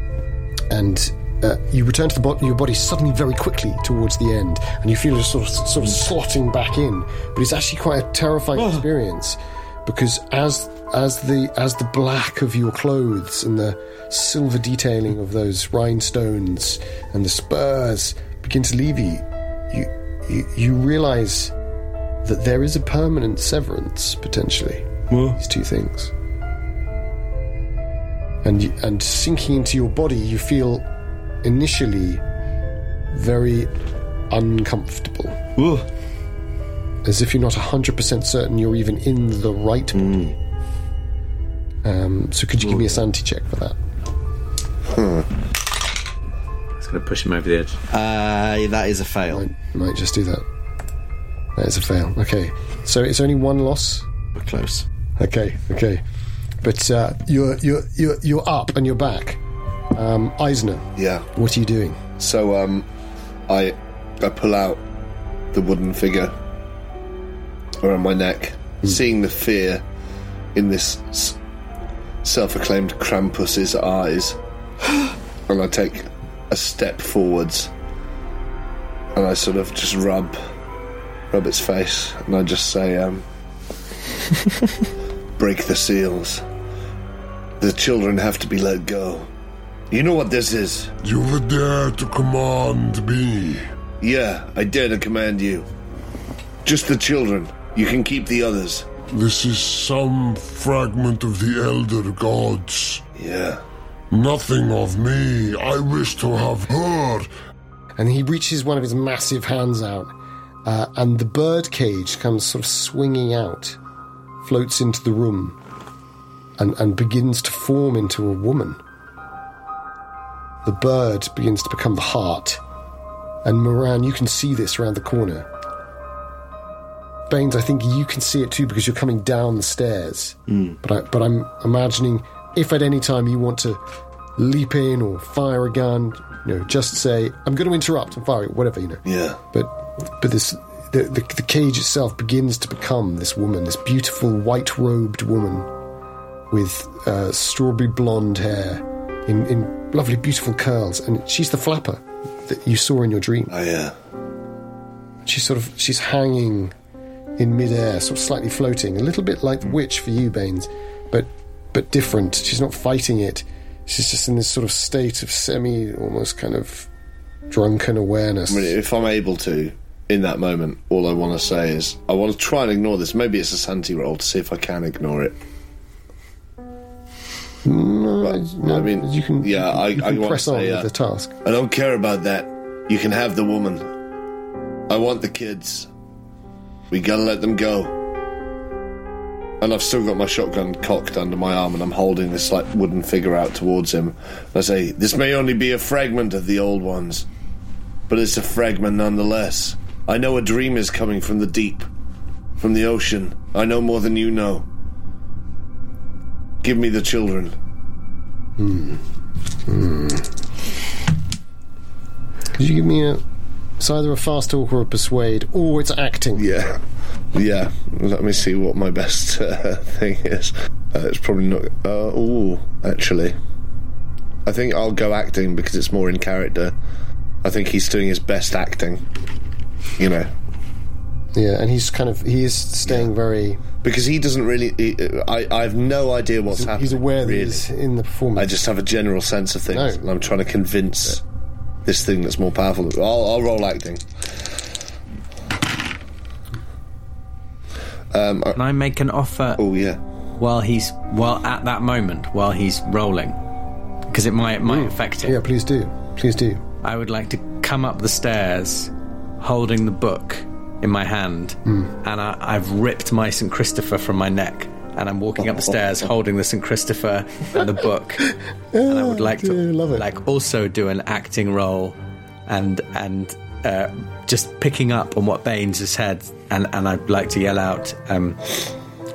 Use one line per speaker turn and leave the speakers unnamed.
and uh, you return to the bo- your body suddenly very quickly towards the end, and you feel just sort of sort of slotting back in. But it's actually quite a terrifying experience because as as the as the black of your clothes and the silver detailing of those rhinestones and the spurs begin to leave you, you you, you realize that there is a permanent severance potentially. These two things. And and sinking into your body, you feel initially very uncomfortable. As if you're not 100% certain you're even in the right body. Um, so could you give me a sanity check for that?
It's going to push him over the edge.
Uh, that is a fail.
Might, might just do that. That is a fail. Okay. So it's only one loss.
We're close.
Okay, okay. But uh, you're, you're, you're, you're up and you're back. Um, Eisner,
Yeah.
what are you doing?
So um, I I pull out the wooden figure around my neck, seeing the fear in this s- self-acclaimed Krampus's eyes, and I take a step forwards, and I sort of just rub rub its face, and I just say, um, "Break the seals. The children have to be let go." You know what this is?
You would dare to command me.
Yeah, I dare to command you. Just the children. You can keep the others.
This is some fragment of the elder gods.
Yeah.
Nothing of me. I wish to have her.
And he reaches one of his massive hands out, uh, and the bird cage comes sort of swinging out, floats into the room, and, and begins to form into a woman. The bird begins to become the heart, and Moran, you can see this around the corner. Baines, I think you can see it too because you're coming down the stairs. But I, but I'm imagining if at any time you want to leap in or fire a gun, you know, just say I'm going to interrupt and fire it, whatever you know.
Yeah.
But but this the, the the cage itself begins to become this woman, this beautiful white robed woman with uh, strawberry blonde hair in in lovely beautiful curls, and she's the flapper that you saw in your dream.
Oh, yeah.
She's sort of she's hanging in midair, sort of slightly floating, a little bit like the witch for you, Baines, but but different. She's not fighting it. She's just in this sort of state of semi, almost kind of drunken awareness.
I mean, if I'm able to, in that moment, all I want to say is I want to try and ignore this. Maybe it's a sanity roll to see if I can ignore it.
no, no,
I mean,
you can.
yeah,
you can,
I-
can
I
press on
say,
with
uh,
the task.
I don't care about that. You can have the woman. I want the kids. We gotta let them go. And I've still got my shotgun cocked under my arm, and I'm holding this like wooden figure out towards him. And I say, "This may only be a fragment of the old ones, but it's a fragment nonetheless. I know a dream is coming from the deep, from the ocean. I know more than you know. Give me the children." Hmm. Hmm.
Could you give me a? It's either a fast talk or a persuade, or it's acting.
Yeah, yeah. Let me see what my best uh, thing is. Uh, it's probably not. Uh, oh, actually, I think I'll go acting because it's more in character. I think he's doing his best acting. You know,
Yeah, and he's kind of he is staying very.
because he doesn't really. He, I I have no idea what's happening.
He's aware that
really.
he's in the performance.
I just have a general sense of things,
No.
and I'm trying to convince this thing that's more powerful. I'll, I'll roll acting. Um,
Can I make an offer
oh yeah.
while he's while at that moment while he's rolling? Because it might it might affect him.
Yeah, please do, please do.
I would like to come up the stairs holding the book in my hand, and I, I've ripped my St. Christopher from my neck, and I'm walking up the stairs holding the St. Christopher and the book. and I would like to
love it.
like also do an acting role, and and uh, just picking up on what Baines has said, and and I'd like to yell out. Um,